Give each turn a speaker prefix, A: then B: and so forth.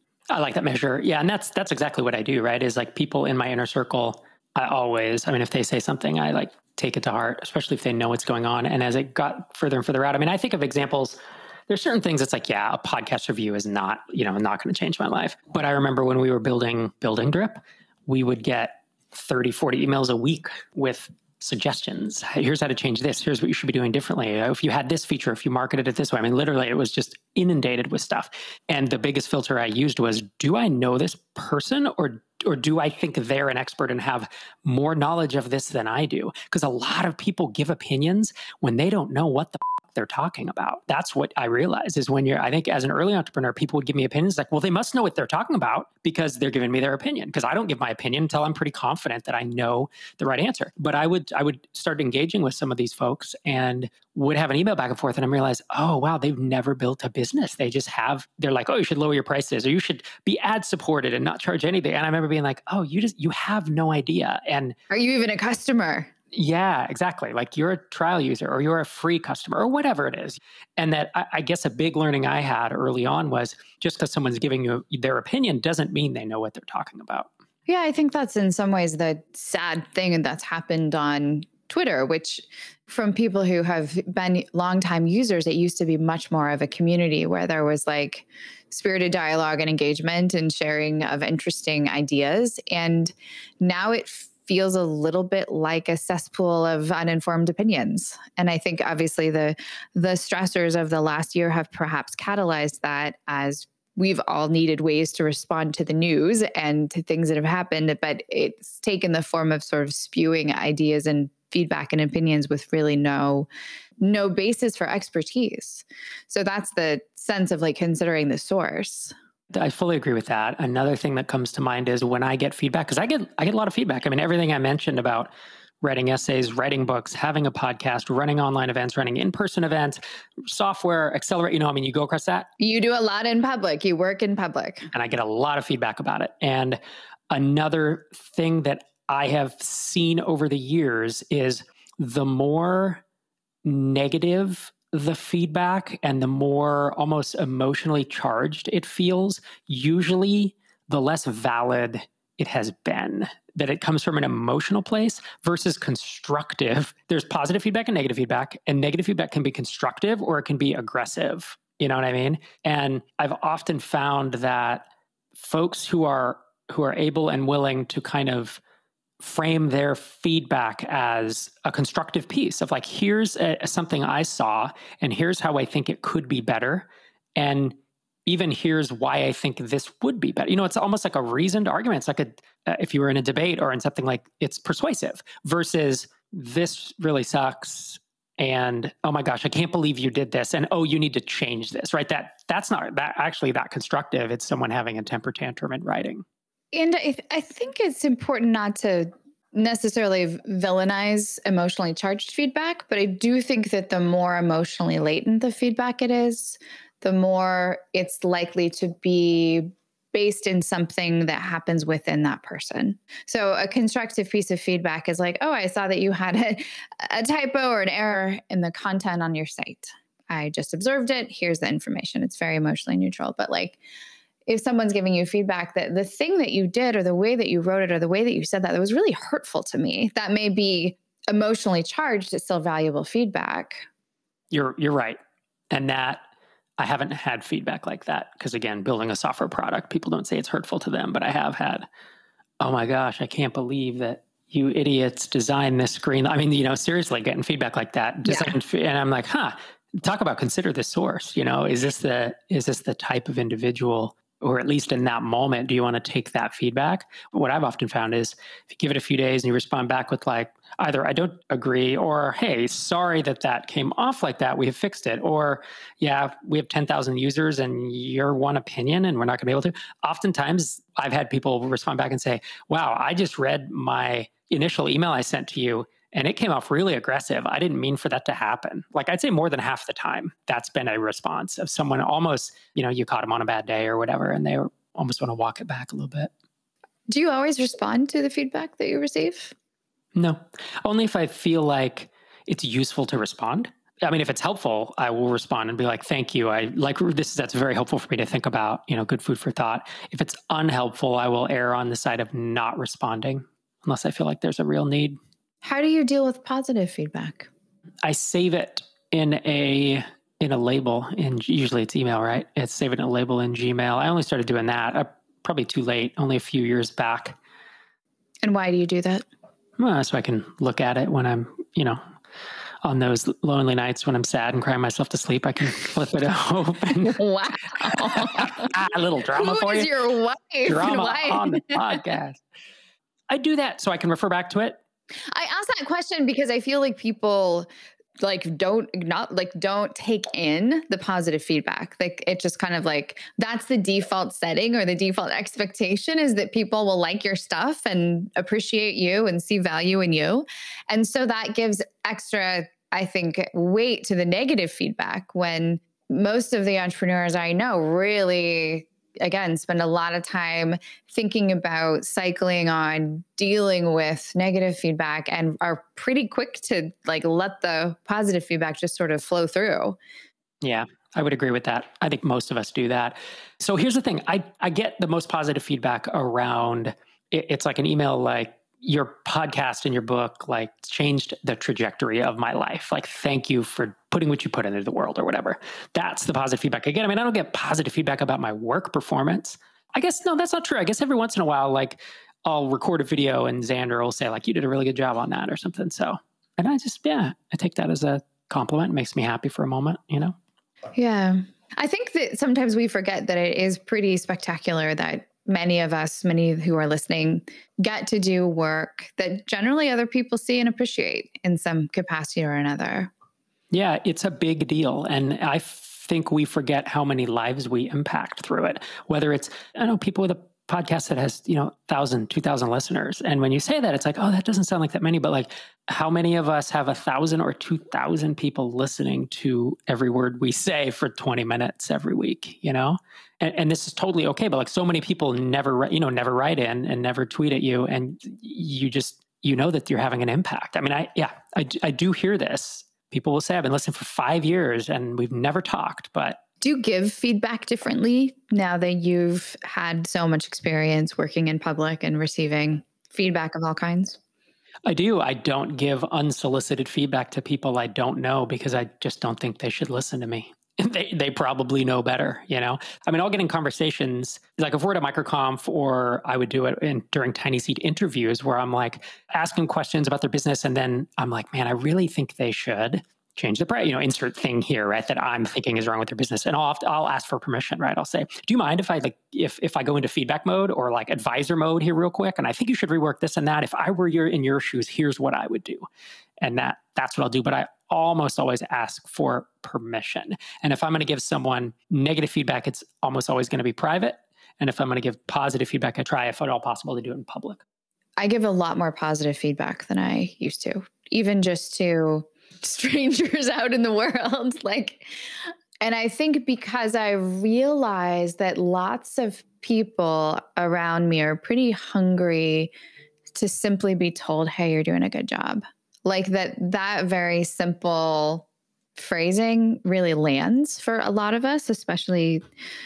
A: I like that measure. Yeah, and that's that's exactly what I do, right? Is like people in my inner circle, I always, I mean, if they say something, I like take it to heart, especially if they know what's going on. And as it got further and further out, I mean, I think of examples. There's certain things that's like, yeah, a podcast review is not, you know, not going to change my life. But I remember when we were building Building Drip, we would get 30, 40 emails a week with suggestions. Here's how to change this. Here's what you should be doing differently. Uh, if you had this feature, if you marketed it this way. I mean, literally, it was just inundated with stuff. And the biggest filter I used was do I know this person or or do I think they're an expert and have more knowledge of this than I do? Because a lot of people give opinions when they don't know what the they're talking about. That's what I realize is when you're, I think as an early entrepreneur, people would give me opinions like, well, they must know what they're talking about because they're giving me their opinion. Because I don't give my opinion until I'm pretty confident that I know the right answer. But I would, I would start engaging with some of these folks and would have an email back and forth and I realize, oh, wow, they've never built a business. They just have, they're like, oh, you should lower your prices or you should be ad supported and not charge anything. And I remember being like, oh, you just, you have no idea. And
B: are you even a customer?
A: Yeah, exactly. Like you're a trial user or you're a free customer or whatever it is. And that I, I guess a big learning I had early on was just because someone's giving you their opinion doesn't mean they know what they're talking about.
B: Yeah, I think that's in some ways the sad thing that's happened on Twitter, which from people who have been longtime users, it used to be much more of a community where there was like spirited dialogue and engagement and sharing of interesting ideas. And now it feels a little bit like a cesspool of uninformed opinions. And I think obviously the the stressors of the last year have perhaps catalyzed that as we've all needed ways to respond to the news and to things that have happened, but it's taken the form of sort of spewing ideas and feedback and opinions with really no no basis for expertise. So that's the sense of like considering the source.
A: I fully agree with that. Another thing that comes to mind is when I get feedback because I get I get a lot of feedback. I mean, everything I mentioned about writing essays, writing books, having a podcast, running online events, running in person events, software, accelerate. You know, I mean, you go across that.
B: You do a lot in public, you work in public.
A: And I get a lot of feedback about it. And another thing that I have seen over the years is the more negative the feedback and the more almost emotionally charged it feels, usually the less valid it has been. That it comes from an emotional place versus constructive. There's positive feedback and negative feedback, and negative feedback can be constructive or it can be aggressive. You know what I mean? And I've often found that folks who are who are able and willing to kind of frame their feedback as a constructive piece of like here's a, something i saw and here's how i think it could be better and even here's why i think this would be better. You know it's almost like a reasoned argument. It's like a uh, if you were in a debate or in something like it's persuasive versus this really sucks and oh my gosh i can't believe you did this and oh you need to change this right? That that's not that actually that constructive it's someone having a temper tantrum in writing
B: and I, I think it's important not to necessarily villainize emotionally charged feedback, but I do think that the more emotionally latent the feedback it is, the more it's likely to be based in something that happens within that person. So a constructive piece of feedback is like, oh, I saw that you had a, a typo or an error in the content on your site. I just observed it. Here's the information. It's very emotionally neutral. But like, if someone's giving you feedback that the thing that you did or the way that you wrote it or the way that you said that that was really hurtful to me that may be emotionally charged it's still valuable feedback.
A: You're you're right. And that i haven't had feedback like that because again building a software product people don't say it's hurtful to them but i have had oh my gosh i can't believe that you idiots designed this screen. I mean you know seriously getting feedback like that designed, yeah. and i'm like huh talk about consider the source you know is this the is this the type of individual or at least in that moment, do you want to take that feedback? What I've often found is if you give it a few days and you respond back with like either I don't agree or hey, sorry that that came off like that, we have fixed it, or yeah, we have 10,000 users and you're one opinion and we're not going to be able to. Oftentimes, I've had people respond back and say, wow, I just read my initial email I sent to you and it came off really aggressive. I didn't mean for that to happen. Like I'd say more than half the time, that's been a response of someone almost, you know, you caught them on a bad day or whatever, and they almost want to walk it back a little bit.
B: Do you always respond to the feedback that you receive?
A: No, only if I feel like it's useful to respond. I mean, if it's helpful, I will respond and be like, "Thank you. I like this. That's very helpful for me to think about. You know, good food for thought." If it's unhelpful, I will err on the side of not responding unless I feel like there's a real need.
B: How do you deal with positive feedback?
A: I save it in a in a label and usually it's email, right? It's saving a label in Gmail. I only started doing that uh, probably too late, only a few years back.
B: And why do you do that?
A: Well, so I can look at it when I'm, you know, on those lonely nights when I'm sad and crying myself to sleep, I can flip it open.
B: Wow.
A: a little drama
B: Who
A: for
B: is
A: you.
B: your wife?
A: Drama on the podcast. I do that so I can refer back to it
B: I ask that question because I feel like people like don't not like don't take in the positive feedback. Like it just kind of like that's the default setting or the default expectation is that people will like your stuff and appreciate you and see value in you. And so that gives extra i think weight to the negative feedback when most of the entrepreneurs i know really again spend a lot of time thinking about cycling on dealing with negative feedback and are pretty quick to like let the positive feedback just sort of flow through.
A: Yeah i would agree with that. I think most of us do that. So here's the thing i i get the most positive feedback around it's like an email like your podcast and your book like changed the trajectory of my life. Like, thank you for putting what you put into the world or whatever. That's the positive feedback. Again, I mean, I don't get positive feedback about my work performance. I guess, no, that's not true. I guess every once in a while, like, I'll record a video and Xander will say, like, you did a really good job on that or something. So, and I just, yeah, I take that as a compliment. It makes me happy for a moment, you know?
B: Yeah. I think that sometimes we forget that it is pretty spectacular that many of us, many who are listening, get to do work that generally other people see and appreciate in some capacity or another.
A: Yeah, it's a big deal. And I think we forget how many lives we impact through it. Whether it's, I know, people with a podcast that has, you know, 1,000, 2,000 listeners. And when you say that, it's like, oh, that doesn't sound like that many. But like, how many of us have a 1,000 or 2,000 people listening to every word we say for 20 minutes every week, you know? And, and this is totally okay. But like, so many people never, you know, never write in and never tweet at you. And you just, you know that you're having an impact. I mean, I, yeah, I, I do hear this. People will say, I've been listening for five years and we've never talked, but
B: do you give feedback differently now that you've had so much experience working in public and receiving feedback of all kinds?
A: I do. I don't give unsolicited feedback to people I don't know because I just don't think they should listen to me. they they probably know better, you know. I mean, I'll get in conversations like if we're at a microconf or I would do it in, during Tiny Seed interviews where I'm like asking questions about their business, and then I'm like, man, I really think they should change the price, you know, insert thing here, right? That I'm thinking is wrong with your business. And I'll, to, I'll ask for permission, right? I'll say, do you mind if I like, if, if I go into feedback mode or like advisor mode here real quick? And I think you should rework this and that. If I were your, in your shoes, here's what I would do. And that, that's what I'll do. But I almost always ask for permission. And if I'm going to give someone negative feedback, it's almost always going to be private. And if I'm going to give positive feedback, I try, if at all possible, to do it in public.
B: I give a lot more positive feedback than I used to, even just to strangers out in the world. like, and I think because I realize that lots of people around me are pretty hungry to simply be told, hey, you're doing a good job. Like that, that very simple phrasing really lands for a lot of us, especially